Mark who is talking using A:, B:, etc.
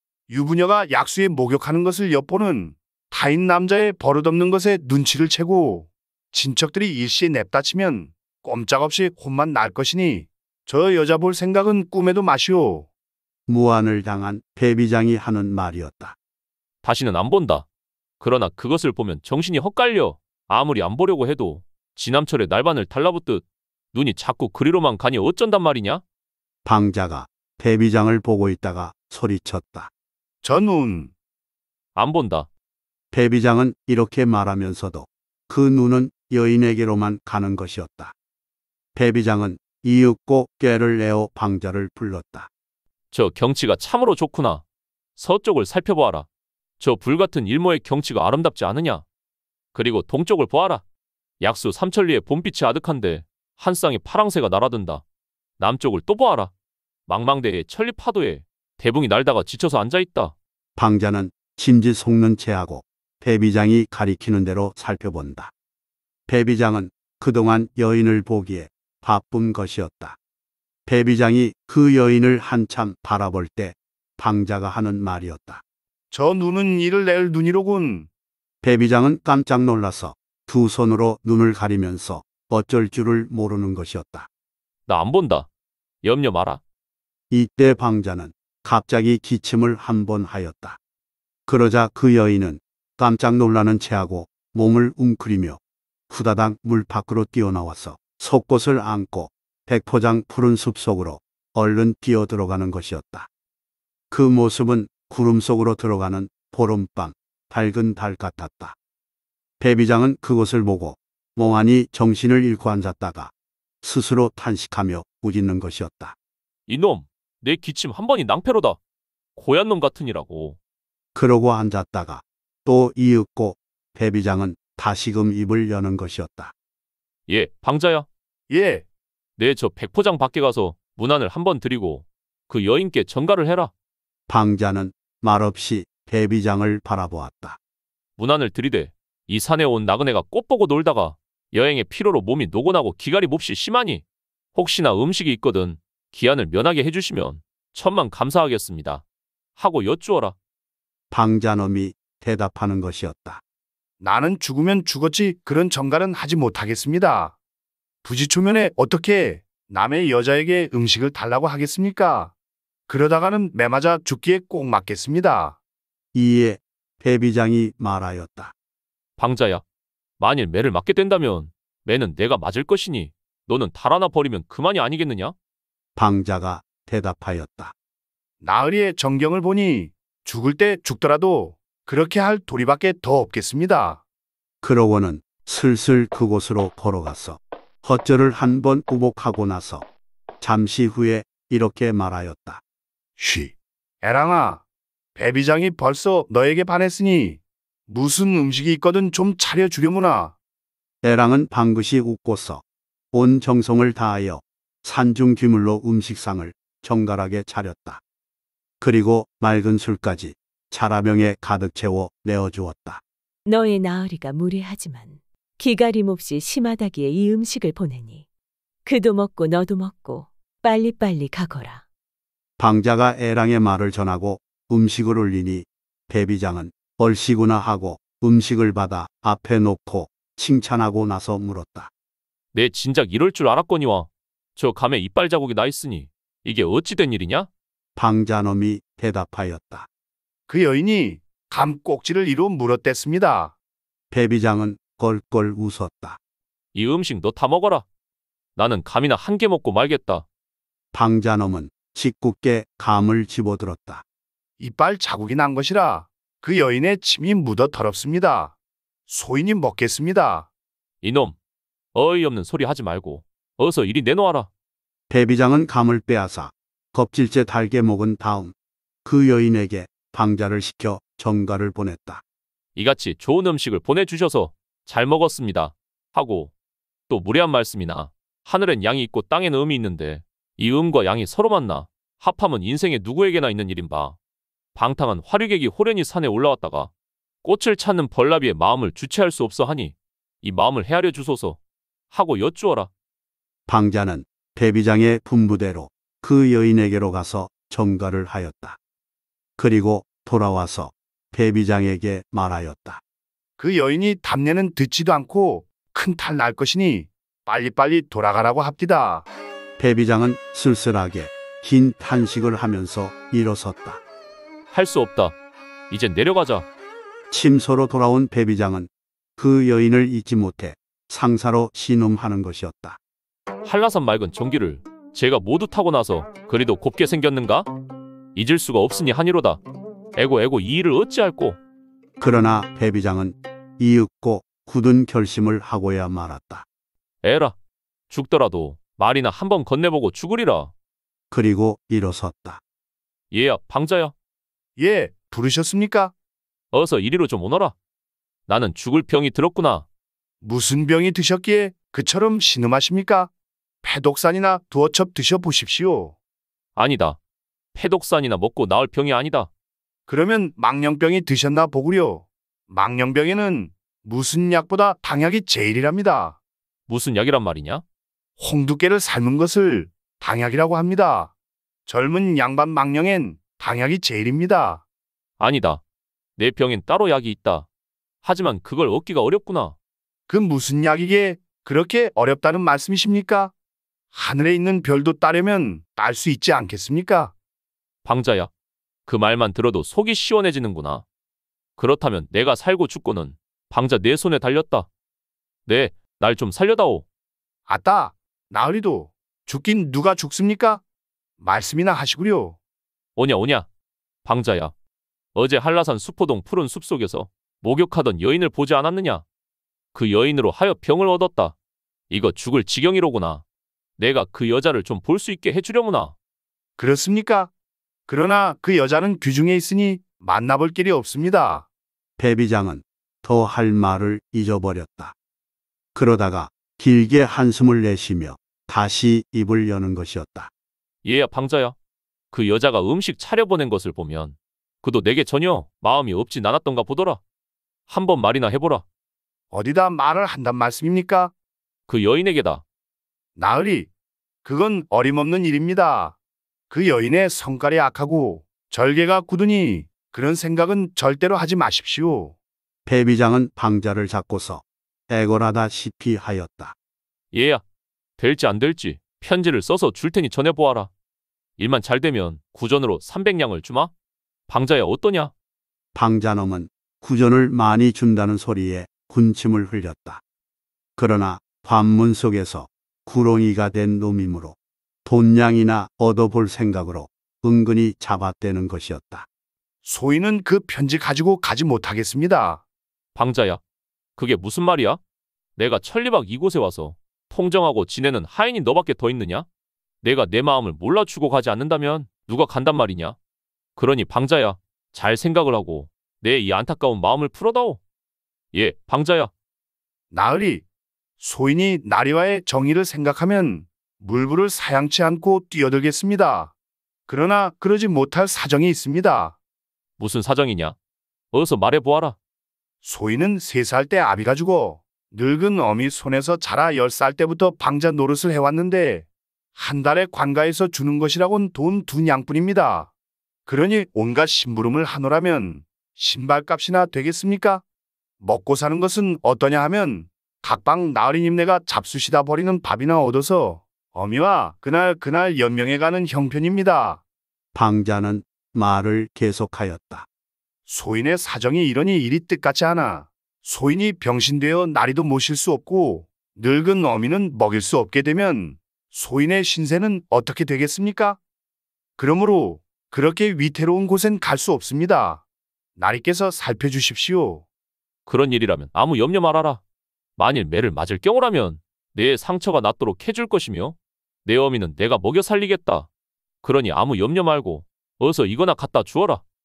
A: 유부녀가 약수에 목욕하는 것을 엿보는 타인 남자의 버릇없는 것에 눈치를 채고 친척들이 일시에 냅다 치면 꼼짝없이 혼만 날 것이니 저 여자 볼 생각은 꿈에도 마시오.
B: 무안을 당한 배비장이 하는 말이었다.
C: 다시는 안 본다. 그러나 그것을 보면 정신이 헛갈려. 아무리 안 보려고 해도 지남철의 날반을 달라붙듯 눈이 자꾸 그리로만 가니 어쩐단 말이냐?
B: 방자가 배비장을 보고 있다가 소리쳤다.
A: 저 눈,
C: 안 본다.
B: 배비장은 이렇게 말하면서도 그 눈은 여인에게로만 가는 것이었다. 배비장은 이윽고 꾀를 내어 방자를 불렀다.
C: 저 경치가 참으로 좋구나. 서쪽을 살펴보아라. 저 불같은 일모의 경치가 아름답지 않으냐? 그리고 동쪽을 보아라. 약수 삼천리의 봄빛이 아득한데 한 쌍의 파랑새가 날아든다. 남쪽을 또 보아라. 망망대해 천리 파도에 대붕이 날다가 지쳐서 앉아있다.
B: 방자는 짐짓 속는 채하고 배비장이 가리키는 대로 살펴본다. 배비장은 그동안 여인을 보기에 바쁜 것이었다. 배비장이 그 여인을 한참 바라볼 때 방자가 하는 말이었다.
A: 저 눈은 이를 낼 눈이로군.
B: 배비장은 깜짝 놀라서 두 손으로 눈을 가리면서 어쩔 줄을 모르는 것이었다.
C: 나 안 본다. 염려 마라.
B: 이때 방자는 갑자기 기침을 한 번 하였다. 그러자 그 여인은 깜짝 놀라는 채하고 몸을 웅크리며 후다닥 물 밖으로 뛰어나와서 속옷을 안고 백포장 푸른 숲 속으로 얼른 뛰어 들어가는 것이었다. 그 모습은 구름 속으로 들어가는 보름밤 밝은 달 같았다. 배비장은 그것을 보고 멍하니 정신을 잃고 앉았다가 스스로 탄식하며 우짖는 것이었다.
C: 이놈, 내 기침 한 번이 낭패로다. 고얀 놈 같으니라고.
B: 그러고 앉았다가 또 이윽고 배비장은 다시금 입을 여는 것이었다.
C: 예, 방자야.
A: 예,
C: 내 저 백포장 밖에 가서 문안을 한 번 드리고 그 여인께 전가를 해라.
B: 방자는 말없이 배비장을 바라보았다.
C: 문안을 들이대 이 산에 온 나그네가 꽃 보고 놀다가 여행의 피로로 몸이 노곤하고 기갈이 몹시 심하니 혹시나 음식이 있거든 기한을 면하게 해주시면 천만 감사하겠습니다. 하고 여쭈어라.
B: 방자놈이 대답하는 것이었다.
A: 나는 죽으면 죽었지 그런 정갈은 하지 못하겠습니다. 부지초면에 어떻게 남의 여자에게 음식을 달라고 하겠습니까? 그러다가는 매 맞아 죽기에 꼭 맞겠습니다.
B: 이에 배비장이 말하였다.
C: 방자야, 만일 매를 맞게 된다면 매는 내가 맞을 것이니 너는 달아나 버리면 그만이 아니겠느냐?
B: 방자가 대답하였다.
A: 나으리의 정경을 보니 죽을 때 죽더라도 그렇게 할 도리밖에 더 없겠습니다.
B: 그러고는 슬슬 그곳으로 걸어가서 헛절을 한 번 우복하고 나서 잠시 후에 이렇게 말하였다.
A: 쉬. 에랑아, 배비장이 벌써 너에게 반했으니 무슨 음식이 있거든 좀 차려주려무나.
B: 애랑은 방긋이 웃고서 온 정성을 다하여 산중 귀물로 음식상을 정갈하게 차렸다. 그리고 맑은 술까지 차라병에 가득 채워 내어주었다.
D: 너의 나으리가 무례하지만 기갈이 몹시 심하다기에 이 음식을 보내니 그도 먹고 너도 먹고 빨리빨리 가거라.
B: 방자가 애랑의 말을 전하고 음식을 올리니 배비장은 얼씨구나 하고 음식을 받아 앞에 놓고 칭찬하고 나서 물었다.
C: 내 진작 이럴 줄 알았거니와 저 감에 이빨 자국이 나 있으니 이게 어찌 된 일이냐?
B: 방자놈이 대답하였다.
A: 그 여인이 감 꼭지를 이루 물었댔습니다.
B: 배비장은 껄껄 웃었다.
C: 이 음식 너 다 먹어라. 나는 감이나 한 개 먹고 말겠다.
B: 방자놈은 짓궂게 감을 집어들었다.
A: 이빨 자국이 난 것이라 그 여인의 침이 묻어 더럽습니다. 소인이 먹겠습니다.
C: 이놈, 어이없는 소리 하지 말고 어서 이리 내놓아라.
B: 배비장은 감을 빼앗아 겁질째 달게 먹은 다음 그 여인에게 방자를 시켜 정가를 보냈다.
C: 이같이 좋은 음식을 보내주셔서 잘 먹었습니다. 하고 또 무례한 말씀이나 하늘엔 양이 있고 땅엔 음이 있는데 이 음과 양이 서로 만나 합하면 인생에 누구에게나 있는 일인 바. 방탕한 화류객이 호련히 산에 올라왔다가 꽃을 찾는 벌나비의 마음을 주체할 수 없어 하니 이 마음을 헤아려 주소서 하고 여쭈어라.
B: 방자는 배비장의 분부대로 그 여인에게로 가서 정가를 하였다. 그리고 돌아와서 배비장에게 말하였다.
A: 그 여인이 답례는 듣지도 않고 큰 탈 날 것이니 빨리빨리 돌아가라고 합디다.
B: 배비장은 쓸쓸하게 긴 탄식을 하면서 일어섰다.
C: 할 수 없다. 이제 내려가자.
B: 침소로 돌아온 배비장은 그 여인을 잊지 못해 상사로 신음하는 것이었다.
C: 한라산 맑은 전기를 제가 모두 타고 나서 그리도 곱게 생겼는가? 잊을 수가 없으니 하니로다. 에고 에고 이 일을 어찌할꼬?
B: 그러나 배비장은 이윽고 굳은 결심을 하고야 말았다.
C: 에라. 죽더라도 말이나 한번 건네보고 죽으리라.
B: 그리고 일어섰다.
C: 얘야, 방자야.
A: 예, 부르셨습니까?
C: 어서 이리로 좀 오너라. 나는 죽을 병이 들었구나.
A: 무슨 병이 드셨기에 그처럼 신음하십니까? 패독산이나 두어첩 드셔보십시오.
C: 아니다. 패독산이나 먹고 나을 병이 아니다.
A: 그러면 망령병이 드셨나 보구려. 망령병에는 무슨 약보다 당약이 제일이랍니다.
C: 무슨 약이란 말이냐?
A: 홍두깨를 삶은 것을 당약이라고 합니다. 젊은 양반 망령엔 당약이 제일입니다.
C: 아니다. 내 병엔 따로 약이 있다. 하지만 그걸 얻기가 어렵구나.
A: 그 무슨 약이게 그렇게 어렵다는 말씀이십니까? 하늘에 있는 별도 따려면 딸 수 있지 않겠습니까?
C: 방자야. 그 말만 들어도 속이 시원해지는구나. 그렇다면 내가 살고 죽고는 방자 내 손에 달렸다. 네, 날 좀 살려다오.
A: 아따, 나으리도 죽긴 누가 죽습니까? 말씀이나 하시구려.
C: 오냐 오냐. 방자야. 어제 한라산 수포동 푸른 숲속에서 목욕하던 여인을 보지 않았느냐? 그 여인으로 하여 병을 얻었다. 이거 죽을 지경이로구나. 내가 그 여자를 좀 볼 수 있게 해주려무나.
A: 그렇습니까? 그러나 그 여자는 귀중에 있으니 만나볼 길이 없습니다.
B: 배비장은 더 할 말을 잊어버렸다. 그러다가 길게 한숨을 내쉬며 다시 입을 여는 것이었다.
C: 얘야 방자야. 그 여자가 음식 차려보낸 것을 보면 그도 내게 전혀 마음이 없진 않았던가 보더라. 한번 말이나 해보라.
A: 어디다 말을 한단 말씀입니까?
C: 그 여인에게다.
A: 나으리, 그건 어림없는 일입니다. 그 여인의 성깔이 악하고 절개가 굳으니 그런 생각은 절대로 하지 마십시오.
B: 배비장은 방자를 잡고서 애걸하다시피 하였다.
C: 얘야, 될지 안 될지 편지를 써서 줄 테니 전해보아라. 일만 잘 되면 구전으로 300냥을 주마. 방자야 어떠냐?
B: 방자놈은 구전을 많이 준다는 소리에 군침을 흘렸다. 그러나 관문 속에서 구렁이가 된 놈이므로 돈량이나 얻어볼 생각으로 은근히 잡아떼는 것이었다.
A: 소인은 그 편지 가지고 가지 못하겠습니다.
C: 방자야, 그게 무슨 말이야? 내가 천리박 이곳에 와서 통정하고 지내는 하인이 너밖에 더 있느냐? 내가 내 마음을 몰라주고 가지 않는다면 누가 간단 말이냐? 그러니 방자야, 잘 생각을 하고 내 이 안타까운 마음을 풀어다오. 예, 방자야,
A: 나으리, 소인이 나리와의 정의를 생각하면 물불을 사양치 않고 뛰어들겠습니다. 그러나 그러지 못할 사정이 있습니다.
C: 무슨 사정이냐? 어서 말해보아라.
A: 소인은 세살때 아비가 죽어 늙은 어미 손에서 자라 열살 때부터 방자 노릇을 해왔는데 한 달에 관가에서 주는 것이라곤 돈 두 냥뿐입니다. 그러니 온갖 심부름을 하노라면 신발값이나 되겠습니까? 먹고 사는 것은 어떠냐 하면 각방 나으리님네가 잡수시다 버리는 밥이나 얻어서 어미와 그날 그날 연명해 가는 형편입니다.
B: 방자는 말을 계속하였다.
A: 소인의 사정이 이러니 일이 뜻같지 않아. 소인이 병신되어 나리도 모실 수 없고 늙은 어미는 먹일 수 없게 되면 소인의 신세는 어떻게 되겠습니까? 그러므로 그렇게 위태로운 곳엔 갈 수 없습니다. 나리께서 살펴주십시오.
C: 그런 일이라면 아무 염려 말아라. 만일 매를 맞을 경우라면 내 상처가 낫도록 해줄 것이며 내 어미는 내가 먹여 살리겠다. 그러니 아무 염려 말고 어서 이거나 갖다 주어라.